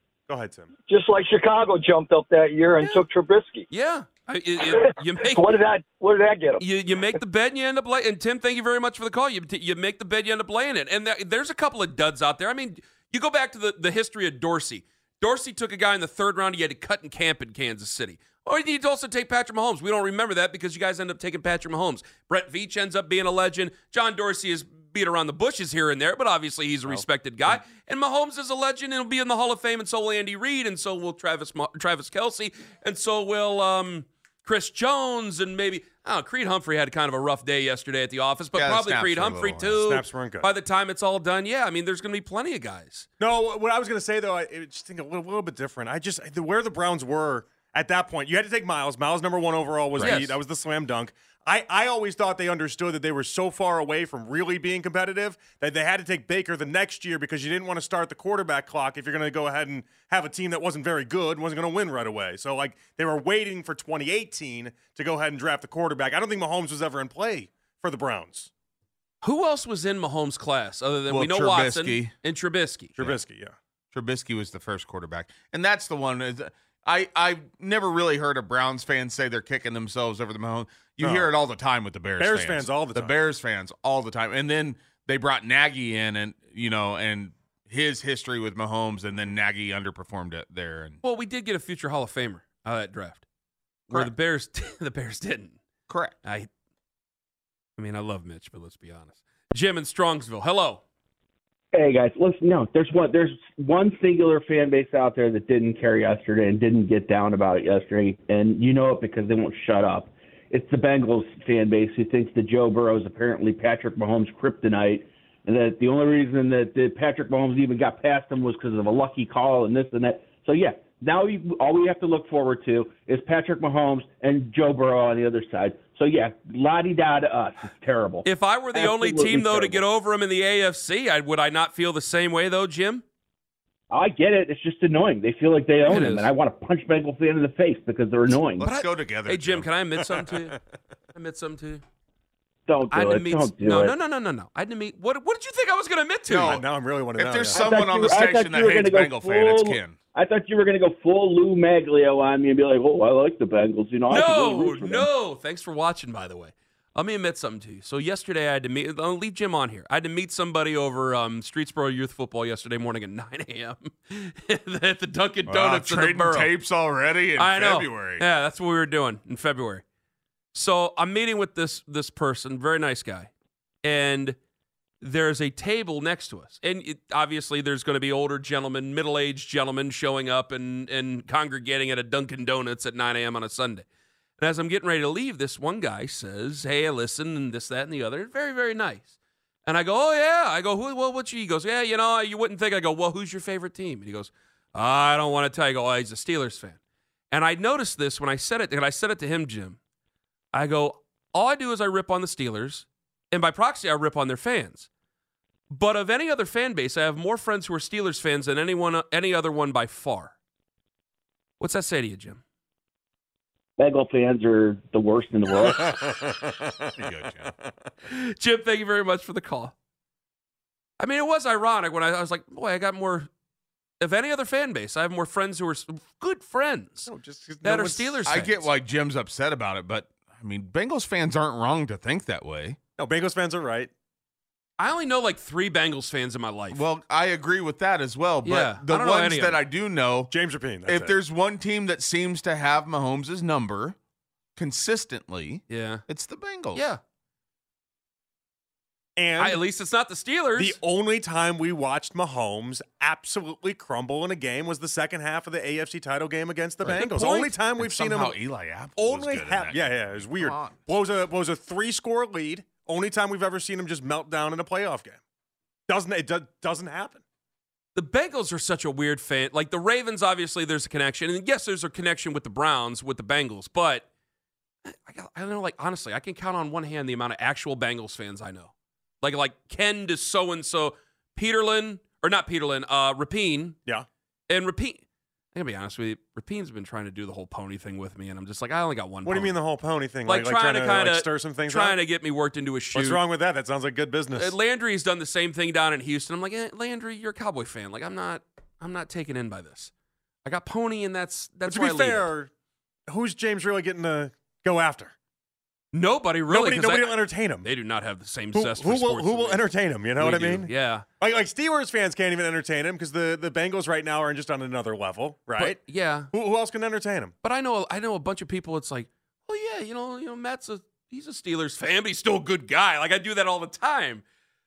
Go ahead, Tim. Just like Chicago jumped up that year and took Trubisky. yeah, I- it- it- you make What did that What did that get them? you you make the bet and you end up laying. And Tim, thank you very much for the call. You you make the bet, you end up laying it. And there- there's a couple of duds out there. I mean, you go back to the, the history of Dorsey. Dorsey took a guy in the third round. He had to cut in camp in Kansas City. Or you need to also take Patrick Mahomes. We don't remember that because you guys end up taking Patrick Mahomes. Brett Veach ends up being a legend. John Dorsey is beat around the bushes here and there, but obviously he's a respected guy. And Mahomes is a legend and he'll be in the Hall of Fame, and so will Andy Reid, and so will Travis Ma- Travis Kelce, and so will um, Chris Jones, and maybe oh, Creed Humphrey had kind of a rough day yesterday at the office, but Yeah, probably Creed Humphrey too. Snaps weren't good. By the time it's all done, yeah, I mean there's going to be plenty of guys. No, what I was going to say though, I just think a little, little bit different. I just where the Browns were at that point, you had to take Myles. Myles number one overall was the, that was the slam dunk. I, I always thought they understood that they were so far away from really being competitive that they had to take Baker the next year because you didn't want to start the quarterback clock if you're going to go ahead and have a team that wasn't very good, wasn't going to win right away. So like they were waiting for 2018 to go ahead and draft the quarterback. I don't think Mahomes was ever in play for the Browns. Who else was in Mahomes' class other than Well, we know Watson Trubisky. and Trubisky? Trubisky, yeah. Trubisky was the first quarterback, and that's the one. is- I I never really heard a Browns fan say they're kicking themselves over the Mahomes. You No. hear it all the time with the Bears. Bears fans. fans all the The time. Bears fans all the time, and then they brought Nagy in, and you know, and his history with Mahomes, and then Nagy underperformed it there, and Well, we did get a future Hall of Famer out of that draft, where the Bears the Bears didn't. correct. I, I mean, I love Mitch, but let's be honest. Jim in Strongsville, hello. Hey guys, listen. No, there's one. There's one singular fan base out there that didn't care yesterday and didn't get down about it yesterday, and you know it because they won't shut up. It's the Bengals fan base who thinks that Joe Burrow is apparently Patrick Mahomes' kryptonite, and that the only reason that, that Patrick Mahomes even got past him was because of a lucky call and this and that. So yeah, now we, all we have to look forward to is Patrick Mahomes and Joe Burrow on the other side. So yeah, la di da to us. It's terrible. If I were the only team though to get over him in the AFC, I, would I not feel the same way though, Jim? I get it. It's just annoying. They feel like they own It him, is. and I want to punch Bengal fan in the face because they're annoying. Let's I- go together. Hey Jim, can I admit something to you? I admit something to you? Don't I do had it. meet. Don't do no, it. no, no, no, no, no. I had to meet. What? What did you think I was going to admit to? No. I, now I'm really want to If know. there's yeah. Someone on the I thought station that hates gonna Bengal fan, it's full- Ken. I thought you were going to go full Lou Maglio on me and be like, "Oh, I like the Bengals." You know, I really No, them. no. Thanks for watching, by the way. Let me admit something to you. So yesterday I had to meet. I'll leave Jim on here. I had to meet somebody over um, Streetsboro Youth Football yesterday morning at 9 a.m. at the Dunkin' Wow, Donuts in the borough. tapes already in I know. February. Yeah, that's what we were doing in February. So I'm meeting with this this person, very nice guy, and there's a table next to us, and it, obviously there's going to be older gentlemen, middle aged gentlemen showing up and and congregating at a Dunkin' Donuts at 9 a.m. on a Sunday. And as I'm getting ready to leave, this one guy says, "Hey, listen, and this, that, and the other." Very, very nice. And I go, "Oh yeah." I go, "Who? Well, what's you?" He goes, "Yeah, you know, you wouldn't think." I go, "Well, who's your favorite team?" And he goes, "I don't want to tell you." I go, "Oh, he's a Steelers fan." And I noticed this when I said it, and I said it to him, Jim. I go, all I do is I rip on the Steelers, and by proxy, I rip on their fans. But of any other fan base, I have more friends who are Steelers fans than anyone, any other one by far. What's that say to you, Jim? Bengal fans are the worst in the world. Go, Jim. Jim, thank you very much for the call. I mean, it was ironic when I, I was like, boy, I got more. Of any other fan base, I have more friends who are good friends No, just 'cause that no are one's- Steelers. I get why Jim's upset about it, but I mean, Bengals fans aren't wrong to think that way. No, Bengals fans are right. I only know like three Bengals fans in my life. Well, I agree with that as well. But Yeah, the I don't know ones that. I do know, James Rapien. That's if it. there's one team that seems to have Mahomes' number consistently, yeah, it's the Bengals. yeah. and I, at least it's not the Steelers. The only time we watched Mahomes absolutely crumble in a game was the second half of the AFC title game against the Right. Bengals. The Only time we've seen him. somehow Eli Apple Only was good in half. that Yeah, yeah, it was weird. Come on. Blows a blows a three score lead. Only time we've ever seen him just melt down in a playoff game. Doesn't it? do- Doesn't happen. the Bengals are such a weird fan. Like the Ravens, obviously, there's a connection, and yes, there's a connection with the Browns with the Bengals. But I, got, I don't know. Like honestly, I can count on one hand the amount of actual Bengals fans I know. Like like Ken to so and so, Peterlin or not Peterlin, uh, Rapien Yeah. and Rapien. I gotta be honest with you. Rapien's been trying to do the whole pony thing with me, and I'm just like, I only got one. What do you mean the whole pony thing? Like, trying, to to kind of like, stir some things trying up? to get me worked into a shoe. What's wrong with that? That sounds like good business. Uh, Landry's done the same thing down in Houston. I'm like, eh, Landry, you're a Cowboy fan. Like, I'm not. I'm not taken in by this. I got Pony, and that's But that's to why be I fair, who's James really getting to go after? Nobody really. nobody nobody they, will entertain him. they do not have the same Who, zest who for will sports who will entertain him? You know what I do. mean? Yeah. Like like Steelers fans can't even entertain him because the the Bengals right now are just on another level, right? But, yeah. who, who else can entertain him? But I know I know a bunch of people. It's like, oh yeah, you know, you know, Matt's a he's a Steelers fan, but he's still a good guy. Like I do that all the time.